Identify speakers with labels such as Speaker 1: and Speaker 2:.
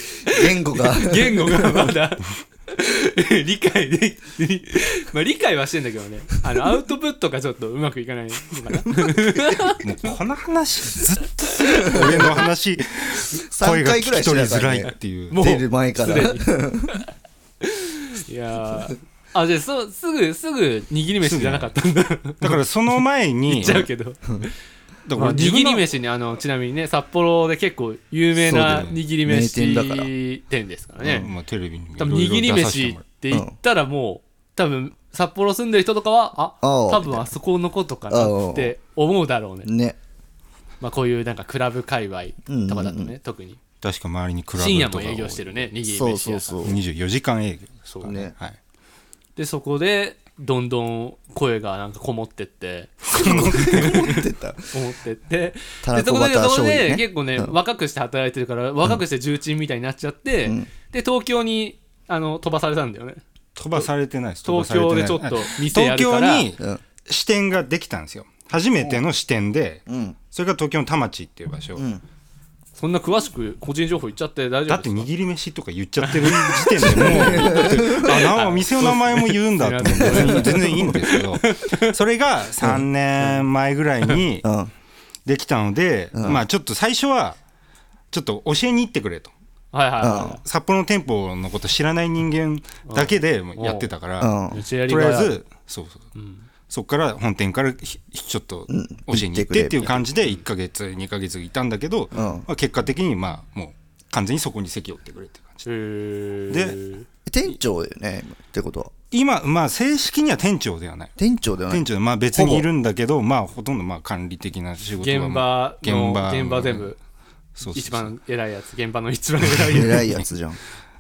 Speaker 1: 言語が
Speaker 2: 言語がまだ 理解できまあ理解はしてんだけどねあのアウトプットがちょっとうまくいかないのかな
Speaker 3: もうこの話ずっとする俺 の話声
Speaker 1: 3
Speaker 3: が聞
Speaker 1: 回
Speaker 3: き
Speaker 1: ぐらいし
Speaker 3: 取
Speaker 1: て
Speaker 3: り
Speaker 1: た
Speaker 3: づ
Speaker 1: からら
Speaker 3: い
Speaker 1: ね
Speaker 3: っていう
Speaker 2: もう
Speaker 1: 出る前から
Speaker 2: すでにいやーあじゃあそうすぐすぐ握り飯じゃなかったんだ
Speaker 3: だからその前に
Speaker 2: ちゃうけど、
Speaker 3: だから
Speaker 2: まあ、
Speaker 3: 俺自
Speaker 2: 握
Speaker 3: 分の
Speaker 2: り飯にあのちなみにね札幌で結構有名
Speaker 1: そ
Speaker 2: な
Speaker 1: うだよね
Speaker 2: 握り飯
Speaker 1: 名店だから
Speaker 2: 店ですから
Speaker 3: う
Speaker 2: ね
Speaker 3: んまあ、テレビにも
Speaker 2: 多分握り飯って言ったらもう多分札幌住んでる人とかはあ
Speaker 1: ああ
Speaker 2: 多分あそこのことかなって思うだろうね
Speaker 1: ね
Speaker 2: まあこういうなんかクラブ界隈とかだとね、
Speaker 1: うんうん
Speaker 2: 特に
Speaker 3: 確か周りにクラブ
Speaker 2: 深夜
Speaker 3: と
Speaker 2: も
Speaker 3: か
Speaker 2: 営業してるね握り飯
Speaker 1: そうそう
Speaker 2: 屋さ
Speaker 1: そ
Speaker 2: ん
Speaker 1: う
Speaker 3: 24時間営業
Speaker 2: そう
Speaker 1: ね
Speaker 3: はい、
Speaker 2: でそこでどんどん声がなんかこもっ てって
Speaker 1: 言ってた
Speaker 2: 思ってって
Speaker 1: たら
Speaker 2: でそ
Speaker 1: こ
Speaker 2: こ
Speaker 1: バ
Speaker 2: で
Speaker 1: ター醤
Speaker 2: そこ
Speaker 1: 油
Speaker 2: で
Speaker 1: ね
Speaker 2: 結構ね、
Speaker 1: うん
Speaker 2: 若くして働いてるから若くして重鎮みたいになっちゃって、
Speaker 1: うん
Speaker 2: で東京にあの飛ばされたんだよね
Speaker 3: 飛ばされてないです
Speaker 2: 東京でちょっと店や
Speaker 3: 東
Speaker 2: る
Speaker 3: 京
Speaker 2: から
Speaker 3: に
Speaker 1: うん
Speaker 3: 支店ができたんですよ初めての支店で
Speaker 1: うん
Speaker 3: それが東京の田町っていう場所、
Speaker 1: うん
Speaker 2: そんな詳しく個人情報言っちゃって大丈
Speaker 3: だ
Speaker 2: 夫
Speaker 3: っ
Speaker 2: で
Speaker 3: て
Speaker 2: すか
Speaker 3: 握り飯とか言っちゃってる時点でもう あなお店の名前も言うんだと思って
Speaker 2: そうですね
Speaker 3: 全然いいんですけど それが3年前ぐらいに
Speaker 1: うん
Speaker 3: できたので、
Speaker 1: うん
Speaker 3: まあちょっと最初はちょっと教えに行ってくれと
Speaker 2: はいはいはい、
Speaker 1: うん
Speaker 3: 札幌の店舗のこと知らない人間だけでやってたから、
Speaker 1: うん
Speaker 2: めっちゃやり
Speaker 3: と
Speaker 2: が
Speaker 3: り
Speaker 2: い
Speaker 3: あ
Speaker 2: あ
Speaker 3: え
Speaker 2: る
Speaker 3: ずそうそう
Speaker 2: うん
Speaker 3: そっから本店からひちょっと
Speaker 1: うん
Speaker 3: 教えに行ってっていう感じで1か月2か月いたんだけど、
Speaker 1: ん
Speaker 3: まあ、結果的にまあもう完全にそこに席を追ってくれっていう感じ
Speaker 2: へー
Speaker 3: で
Speaker 1: 店長だよね今ってことは
Speaker 3: 今まあ正式には店長ではない
Speaker 1: 店長だよね
Speaker 3: 店長でまあ別にいるんだけどまあほとんどまあ管理的な仕事は
Speaker 2: 現場の
Speaker 3: 現場
Speaker 2: 現場全部
Speaker 3: そうそう
Speaker 2: 一
Speaker 3: そう
Speaker 2: 番偉いやつ現場の一番偉いやつ
Speaker 1: 偉いや つじゃん